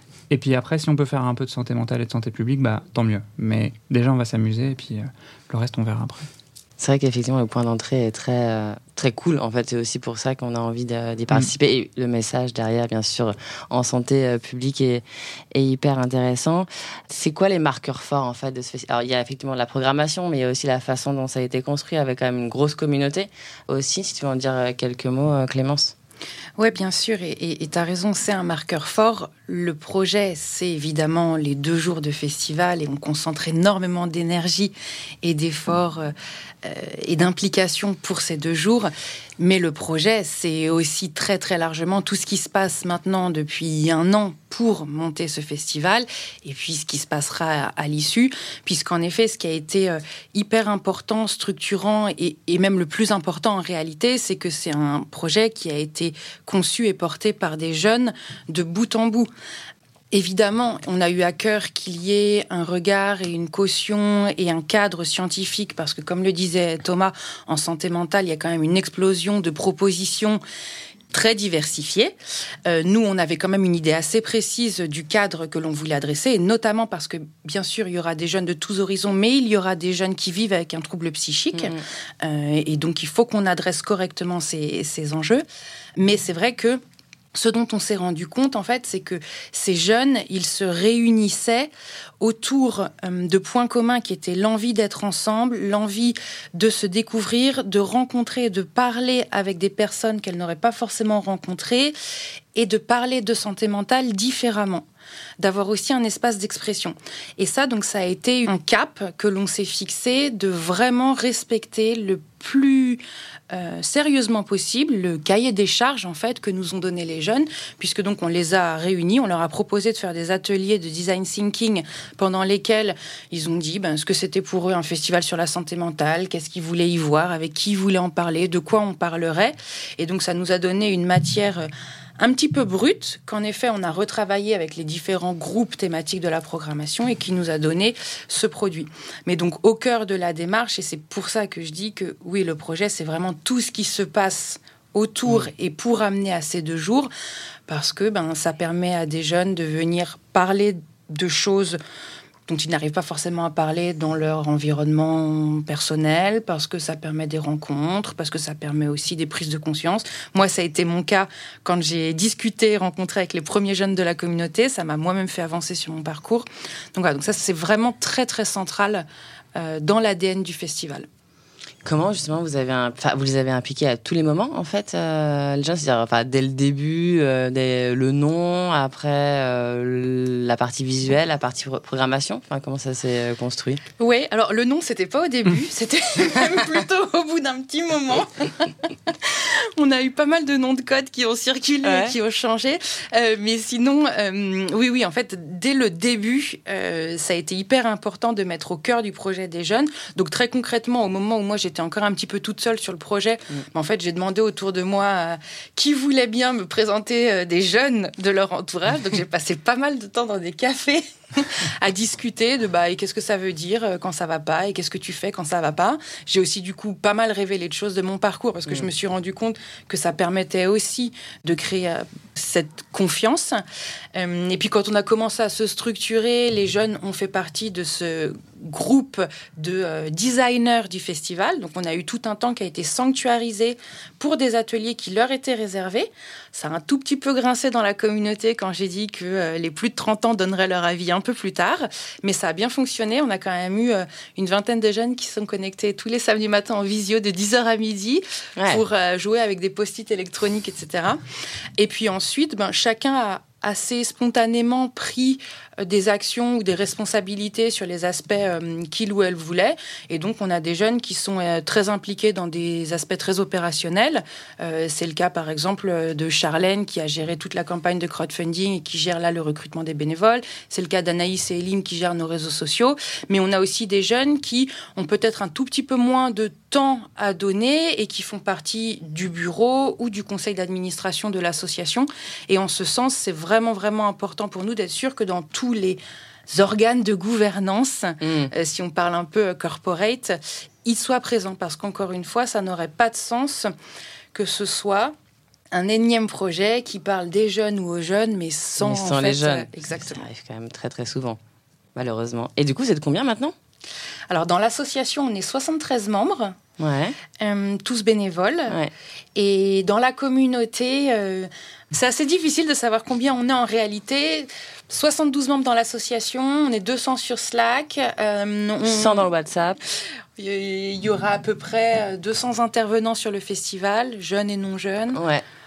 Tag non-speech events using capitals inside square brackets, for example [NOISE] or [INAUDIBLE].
Et puis après, si on peut faire un peu de santé mentale et de santé publique, bah tant mieux. Mais déjà, on va s'amuser et puis le reste, on verra après. C'est vrai qu'effectivement, le point d'entrée est très, euh, très cool. En fait, c'est aussi pour ça qu'on a envie d'y participer. Et le message derrière, bien sûr, en santé euh, publique est, est, hyper intéressant. C'est quoi les marqueurs forts, en fait, de ce festival Alors, il y a effectivement la programmation, mais il y a aussi la façon dont ça a été construit avec quand même une grosse communauté. Aussi, si tu veux en dire euh, quelques mots, Clémence. Oui, bien sûr, et tu as raison, c'est un marqueur fort. Le projet, c'est évidemment les deux jours de festival et on concentre énormément d'énergie et d'efforts euh, euh, et d'implication pour ces deux jours. Mais le projet, c'est aussi très très largement tout ce qui se passe maintenant depuis un an pour monter ce festival et puis ce qui se passera à, l'issue, puisqu'en effet, ce qui a été euh, hyper important, structurant et, et même le plus important en réalité, c'est que c'est un projet qui a été conçu et porté par des jeunes de bout en bout. Évidemment, on a eu à cœur qu'il y ait un regard et une caution et un cadre scientifique, parce que comme le disait Thomas, en santé mentale, il y a quand même une explosion de propositions très diversifiées. Euh, nous, on avait quand même une idée assez précise du cadre que l'on voulait adresser, et notamment parce que, bien sûr, il y aura des jeunes de tous horizons, mais il y aura des jeunes qui vivent avec un trouble psychique, mmh. euh, et donc il faut qu'on adresse correctement ces, ces enjeux. Mais c'est vrai que ce dont on s'est rendu compte, en fait, c'est que ces jeunes, ils se réunissaient autour euh, de points communs qui étaient l'envie d'être ensemble, l'envie de se découvrir, de rencontrer, de parler avec des personnes qu'elles n'auraient pas forcément rencontrées et de parler de santé mentale différemment d'avoir aussi un espace d'expression. Et ça, donc, ça a été un cap que l'on s'est fixé de vraiment respecter le plus euh, sérieusement possible le cahier des charges en fait que nous ont donné les jeunes, puisque donc on les a réunis, on leur a proposé de faire des ateliers de design thinking pendant lesquels ils ont dit ben, ce que c'était pour eux un festival sur la santé mentale, qu'est-ce qu'ils voulaient y voir, avec qui ils voulaient en parler, de quoi on parlerait, et donc ça nous a donné une matière un petit peu brute, qu'en effet on a retravaillé avec les différents groupes thématiques de la programmation et qui nous a donné ce produit. Mais donc au cœur de la démarche, et c'est pour ça que je dis que oui, le projet, c'est vraiment tout ce qui se passe autour et pour amener à ces deux jours, parce que ben, ça permet à des jeunes de venir parler de choses dont ils n'arrivent pas forcément à parler dans leur environnement personnel, parce que ça permet des rencontres, parce que ça permet aussi des prises de conscience. Moi, ça a été mon cas quand j'ai discuté, rencontré avec les premiers jeunes de la communauté. Ça m'a moi-même fait avancer sur mon parcours. Donc voilà, donc ça, c'est vraiment très, très central euh, dans l'ADN du festival. Comment justement vous avez un, vous les avez impliqués à tous les moments en fait euh, les gens c'est-à-dire enfin dès le début euh, le nom après euh, la partie visuelle la partie programmation enfin comment ça s'est construit? Oui alors le nom c'était pas au début [LAUGHS] c'était même plutôt au bout d'un petit moment. On a eu pas mal de noms de code qui ont circulé qui ont changé. Mais sinon oui oui en fait dès le début ça a été hyper important de mettre au cœur du projet des jeunes. Donc très concrètement au moment où moi j'ai j'étais encore un petit peu toute seule sur le projet. Mm. Mais en fait, j'ai demandé autour de moi euh, qui voulait bien me présenter euh, des jeunes de leur entourage. Donc, j'ai [LAUGHS] passé pas mal de temps dans des cafés [LAUGHS] à discuter de bah, qu'est-ce que ça veut dire euh, quand ça va pas et qu'est-ce que tu fais quand ça va pas. J'ai aussi du coup pas mal révélé de choses de mon parcours parce que je mm. me suis rendu compte que ça permettait aussi de créer euh, cette confiance. Euh, et puis quand on a commencé à se structurer, les jeunes ont fait partie de ce groupe de designers du festival. Donc on a eu tout un temps qui a été sanctuarisé pour des ateliers qui leur étaient réservés. Ça a un tout petit peu grincé dans la communauté quand j'ai dit que les plus de 30 ans donneraient leur avis un peu plus tard, mais ça a bien fonctionné. On a quand même eu euh, une vingtaine de jeunes qui sont connectés tous les samedis matins en visio de 10h à midi pour euh, jouer avec des post-it électroniques, etc. Et puis ensuite, ben, chacun a assez spontanément pris des actions ou des responsabilités sur les aspects euh, qu'il ou elle voulait. Et donc, on a des jeunes qui sont euh, très impliqués dans des aspects très opérationnels. c'est le cas, par exemple, de Charlène, qui a géré toute la campagne de crowdfunding et qui gère là le recrutement des bénévoles. C'est le cas d'Anaïs et Elim, qui gèrent nos réseaux sociaux. Mais on a aussi des jeunes qui ont peut-être un tout petit peu moins de temps à donner et qui font partie du bureau ou du conseil d'administration de l'association. Et en ce sens, c'est vraiment, vraiment important pour nous d'être sûr que dans tous les organes de gouvernance, mm. euh, si on parle un peu corporate, ils soient présents. Parce qu'encore une fois, ça n'aurait pas de sens que ce soit un énième projet qui parle des jeunes ou aux jeunes, mais sans, les jeunes. Euh, exactement. Ça arrive quand même très très souvent, malheureusement. Et du coup, c'est de combien maintenant? Alors, dans l'association, on est 73 membres. Ouais. Euh, tous bénévoles. Et dans la communauté, euh, c'est assez difficile de savoir combien on est en réalité. 72 membres dans l'association, on est 200 sur Slack. Euh, 100 dans le WhatsApp. Il y aura à peu près 200 intervenants sur le festival, jeunes et non jeunes. Ouais.